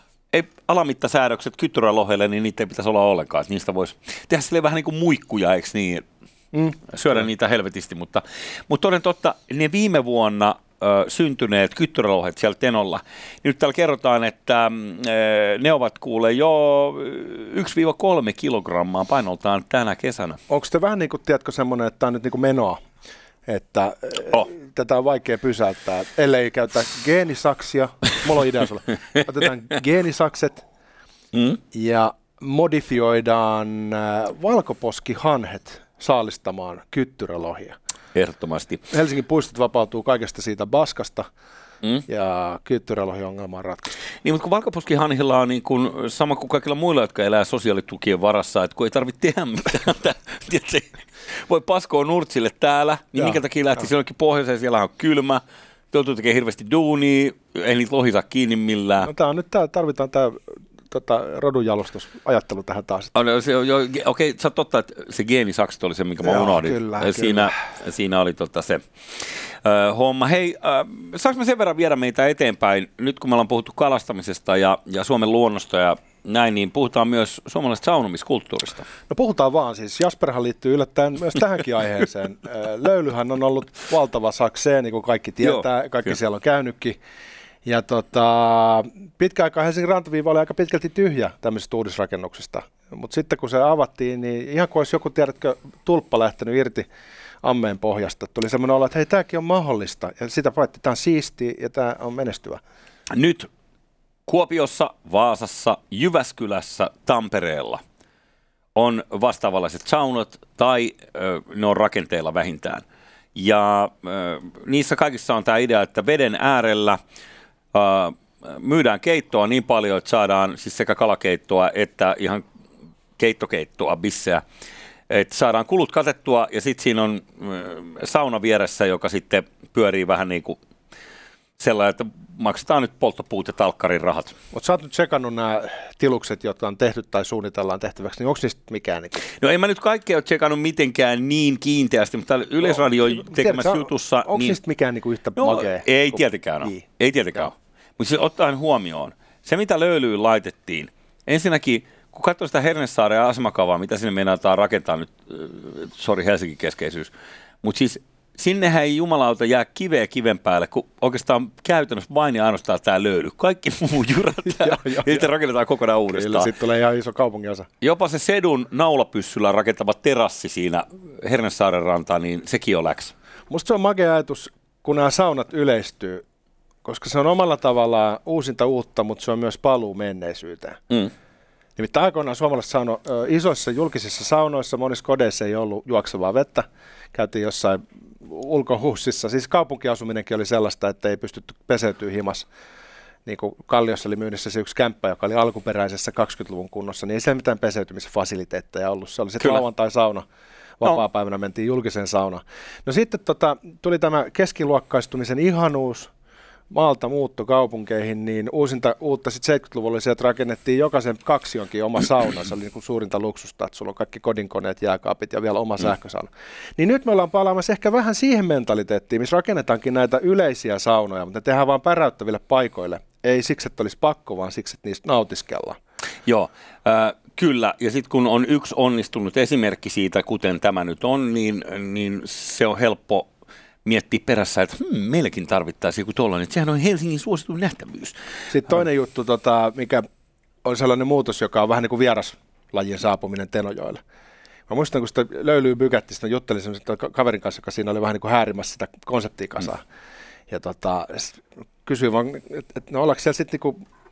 ei alamittasäädökset kyttyrälohelle, niin niitä ei pitäisi olla ollenkaan. Että niistä voisi tehdä silleen vähän niin kuin muikkuja, eikö niin? Mm. Syödä niitä helvetisti, mutta, mutta toden totta, ne viime vuonna ö, syntyneet kyttyrälohet siellä Tenolla. Nyt täällä kerrotaan, että mm, ö, ne ovat kuule jo 1-3 kilogrammaa painoltaan tänä kesänä. Onko te vähän niin kuin, tiedätkö, semmoinen, että tämä on nyt niin kuin menoa, että Oh. oh. tätä on vaikea pysäyttää, ellei käytä geenisaksia. Mulla on idea sulle. Otetaan geenisakset Mm? ja modifioidaan äh, valkoposkihanhet saalistamaan kyttyrälohia. Ehdottomasti. Helsingin puistot vapautuu kaikesta siitä baskasta Mm? ja kyttyrälohiongelma on ratkaistu. Niin, mutta kun valkoposkihanhilla on niin kuin sama kuin kaikilla muilla, jotka elää sosiaalitukien varassa, että kun ei tarvitse tehdä mitään, tiedätkö, voi paskoa nurtsille täällä, niin Joo, minkä takia lähti jonnekin pohjoiseen, siellä on kylmä, joutuu tekemään hirveästi duunia, ei niitä lohita kiinni millään. No, tää on nyt tää, tarvitaan tämä tota, rodunjalostusajattelu tähän taas. Oh, no, se, jo, okei, sä totta, että se geenisakset oli se, minkä mä Joo, unohdin. kyllä, siinä, siinä oli tota se ö, homma. Hei, äh, saanko mä sen verran viedä meitä eteenpäin? Nyt kun me ollaan puhuttu kalastamisesta ja, ja Suomen luonnosta ja näin, niin puhutaan myös suomalaisesta saunomiskulttuurista. No puhutaan vaan siis. Jasperhan liittyy yllättäen myös tähänkin aiheeseen. Löylyhän on ollut valtava sakseen, niin kuin kaikki tietää, Joo, kaikki kyllä. siellä on käynytkin. Ja tota, pitkä aikaa Helsingin rantaviiva oli aika pitkälti tyhjä tämmöisestä uudisrakennuksesta. Mutta sitten kun se avattiin, niin ihan kuin olisi joku, tiedätkö, tulppa lähtenyt irti ammeen pohjasta. Tuli semmoinen olo, että hei, tämäkin on mahdollista. Ja sitä paitsi, tämä on siistiä ja tämä on menestyvä. Nyt Kuopiossa, Vaasassa, Jyväskylässä, Tampereella on vastaavanlaiset saunat tai ö, ne on rakenteilla vähintään. Ja ö, niissä kaikissa on tämä idea, että veden äärellä myydään keittoa niin paljon, että saadaan siis sekä kalakeittoa että ihan keittokeittoa, bisseä, että saadaan kulut katettua ja sitten siinä on ö, sauna vieressä, joka sitten pyörii vähän niin kuin sellainen, että maksetaan nyt polttopuut ja talkkarin rahat. Mutta sä oot nyt tsekannut nämä tilukset, jotka on tehty tai suunnitellaan tehtäväksi, niin onko niistä mikään? Niin No en mä nyt kaikkea ole tsekannut mitenkään niin kiinteästi, mutta täällä Yleisradio No, tekemässä tiedätkö, jutussa... Onko niin, niistä mikään niinku yhtä no, magea? ei tietenkään ole. Niin. Ei tietenkään ole. Mutta siis ottaen huomioon, se mitä löylyyn laitettiin, ensinnäkin kun katsoo sitä Hernesaaren asemakavaa, mitä sinne meinataan rakentaa nyt, äh, sori Helsingin keskeisyys, mutta siis sinnehän ei jumalauta jää kiveä kiven päälle, kun oikeastaan käytännössä vain ja ainoastaan tämä löyly. Kaikki muu jyrät täällä, Joo, joo, ja sitten rakennetaan kokonaan Kyllä, uudestaan. sitten tulee ihan iso kaupunginosa. Jopa se Sedun naulapyssyllä rakentama terassi siinä Hernesaaren rantaan, niin sekin on läks. Musta se on magea ajatus, kun nämä saunat yleistyy, koska se on omalla tavallaan uusinta uutta, mutta se on myös paluu menneisyyteen. Mm. Nimittäin aikoinaan suomalaiset sauno, isoissa julkisissa saunoissa, monissa kodeissa ei ollut juoksevaa vettä. Käytiin jossain ulkohussissa. Siis kaupunkiasuminenkin oli sellaista, että ei pystytty peseytyä himas. Niin kuin Kalliossa oli myynnissä se yksi kämppä, joka oli alkuperäisessä 20-luvun kunnossa, niin ei siellä mitään peseytymisfasiliteetteja ollut. Se oli Kyllä. lauantai-sauna. Vapaa-päivänä mentiin julkiseen saunaan. No sitten tota, tuli tämä keskiluokkaistumisen ihanuus, maalta muutto kaupunkeihin, niin uusinta uutta sitten 70-luvulla oli se, että rakennettiin jokaisen kaksionkin oma sauna. Se oli niin kuin suurinta luksusta, että sulla on kaikki kodinkoneet, jääkaapit ja vielä oma sähkösauna. Niin nyt me ollaan palaamassa ehkä vähän siihen mentaliteettiin, missä rakennetaankin näitä yleisiä saunoja, mutta ne tehdään vaan päräyttäville paikoille. Ei siksi, että olisi pakko, vaan siksi, että niistä nautiskellaan. Joo, äh, kyllä. Ja sitten kun on yksi onnistunut esimerkki siitä, kuten tämä nyt on, niin, niin se on helppo miettiä perässä, että hmm, meilläkin tarvittaisiin joku tollainen. Sehän on Helsingin suosituin nähtävyys. Sitten toinen juttu, tota, mikä on sellainen muutos, joka on vähän niin kuin vieraslajin saapuminen Tenojoelle. Mä muistan, kun sitä löylyy bykätti, sitten juttelin semmoisen ka- kaverin kanssa, joka siinä oli vähän niin kuin häärimässä sitä konseptia kasaan. Mm. Ja tota, kysyin vaan, että et, no ollaanko siellä sitten niin